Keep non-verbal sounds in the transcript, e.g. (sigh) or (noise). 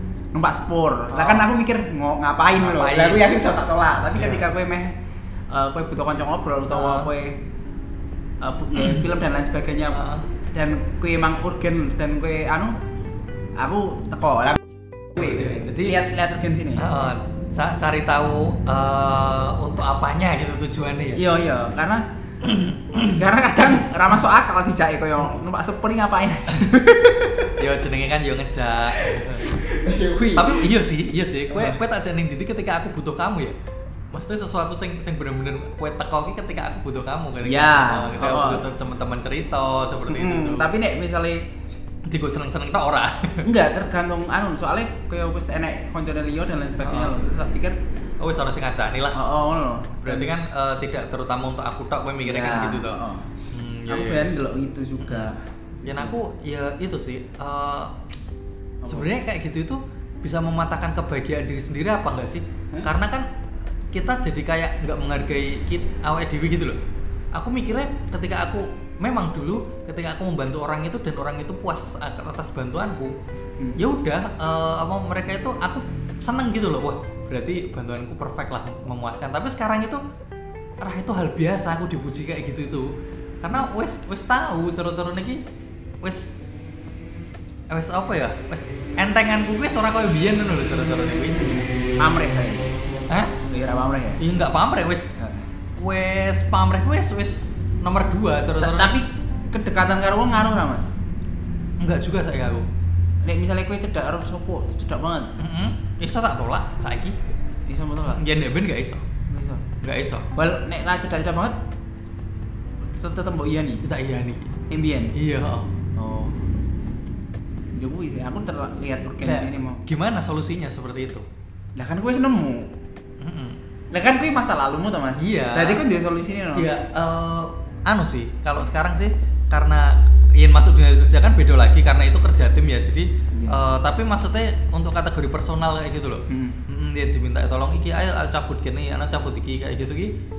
numpak sepur. Lah kan aku mikir ngo, ngapain lho. Oh. Ngapain. Lah kuwi aku iso tak tolak, tapi Iya. ketika kowe meh eh, kowe butuh kanca ngobrol utawa Ah. kowe eh, bu- (clears throat) nge- film dan lain sebagainya Heeh. dan kue emang urgen dan kue anu aku teko lah Jadi- lihat lihat urgen sini Heeh, Eh, sa- cari tahu eh, untuk apanya gitu tujuannya ya. iya iya karena (clears throat) karena kadang ra masuk akal dijake koyo numpak sepuri ngapain aja Yo jenenge kan yo ngejak. Kui. (laughs) Tapi (laughs) iya sih, iya sih. Kue kue tak jeneng Didi ketika aku butuh kamu ya. Maksudnya sesuatu sing sing bener-bener kue teko ki ketika aku butuh kamu ketika Iya. eh, ketika aku Oh. butuh teman-teman cerita seperti itu. Mm, tuh. tapi nek misalnya Jadi gue seneng-seneng tak ora. enggak tergantung anu soalnya koyo wis enek koncone liya dan lain sebagainya Oh. loh. Terus tak pikir Oh wis ana sing ngajani lah. oh, oh ngono loh. Berarti kan eh, tidak terutama untuk aku tok kowe mikirnya kan Ya, gitu toh. oh. Hmm, iya, aku iya. pengen delok itu juga Dan aku ya itu sih eh, sebenarnya kayak gitu itu bisa mematahkan kebahagiaan diri sendiri apa enggak sih? Hah? Karena kan kita jadi kayak nggak menghargai kita awal dewi gitu loh. Aku mikirnya ketika aku memang dulu ketika aku membantu orang itu dan orang itu puas atas bantuanku, Hmm. ya udah eh, apa mereka itu aku seneng gitu loh. Wah berarti bantuanku perfect lah memuaskan. Tapi sekarang itu rah itu hal biasa aku dipuji kayak gitu itu karena wes wes tahu coro-coro lagi wes wes apa ya wes entengan gue wes orang kau biyen ngono lho coro-coro niki pamrih kayak gitu. Hah? iya ra pamrih ya ya nggak pamrih wes wes pamrih wes wes nomor dua coro-coro Ta- tapi kedekatan karo wong ngaruh ra Mas nggak juga saya aku nek misalnya kowe cedak karo sopo cedak banget Heeh. iso tak tolak saiki iso betul gak ya ndek ben nggak iso iso nggak iso Wal nek ra cedak-cedak banget tet- tetep mbok iya nih kita iya nih ambien iya oh ya kuwi sih aku terlihat Nah, urgensi ini mau gimana solusinya seperti itu lah kan kowe wis nemu Heeh. lah kan kowe masa lalumu to Mas Iya. berarti kowe duwe solusi ini no Ya, eh, anu sih, kalau sekarang sih karena yang masuk dunia kerja kan beda lagi karena itu kerja tim ya. Jadi Iya. eh, tapi maksudnya untuk kategori personal kayak gitu loh. Hmm. Mm, ya diminta tolong iki ayo, ayo cabut kene, ayo cabut iki kayak gitu ki.